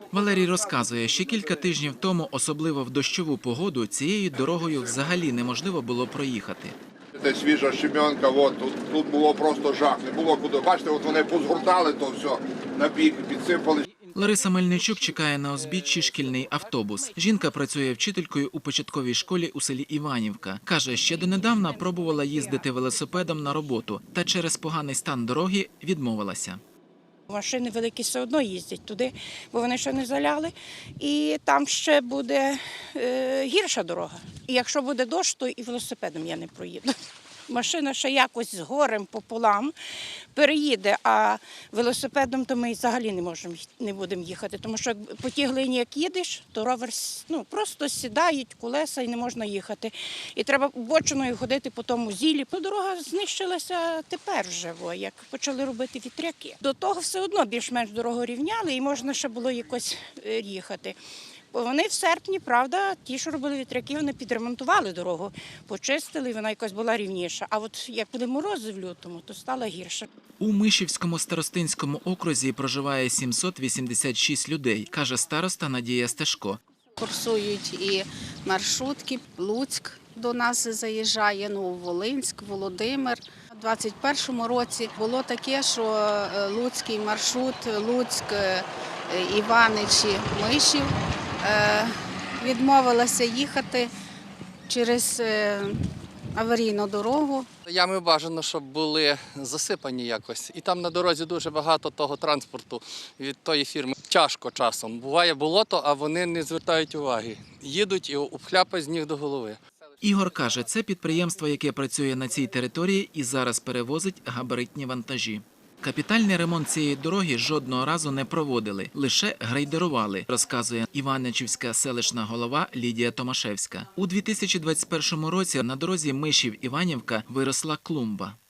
Валерій розказує, ще кілька тижнів тому, особливо в дощову погоду, цією дорогою взагалі неможливо було проїхати. Це свіжа щебенка, от, тут, тут було просто жах. Не було куди. Бачите, от вони позгортали то все на бік, підсипали. Лариса Мельничук чекає на узбіччі шкільний автобус. Жінка працює вчителькою у початковій школі у селі Іванівка. Каже, ще донедавна пробувала їздити велосипедом на роботу, та через поганий стан дороги відмовилася. Машини великі все одно їздять туди, бо вони ще не заляли. І там ще буде е, гірша дорога. І якщо буде дощ, то і велосипедом я не проїду. Машина ще якось з горем пополам переїде, а велосипедом то ми взагалі не можемо не будемо їхати. Тому що по тій глині, як їдеш, то ровер ну, просто сідають колеса і не можна їхати. І треба бочиною ходити по тому зілі. Ну, дорога знищилася тепер вже, во, як почали робити вітряки. До того все одно більш-менш дорогу рівняли і можна ще було якось е, їхати. Вони в серпні, правда, ті, що робили вітряки, вони підремонтували дорогу, почистили, і вона якось була рівніша. А от як були морози в лютому, то стала гірше. У Мишівському старостинському окрузі проживає 786 людей, каже староста Надія Стешко. Курсують і маршрутки. Луцьк до нас заїжджає, Нововолинськ, Володимир. У 2021 році було таке, що е, Луцький маршрут, Луцьк, е, Іваничі, Мишів відмовилася їхати через е, аварійну дорогу. Ями бажано, щоб були засипані якось. І там на дорозі дуже багато того транспорту від тої фірми. Тяжко часом. Буває болото, а вони не звертають уваги. Їдуть і обхляпають з ніг до голови. Ігор каже, це підприємство, яке працює на цій території і зараз перевозить габаритні вантажі. Капітальний ремонт цієї дороги жодного разу не проводили, лише грейдерували, розказує Іваничівська селищна голова Лідія Томашевська. У 2021 році на дорозі Мишів Іванівка виросла клумба.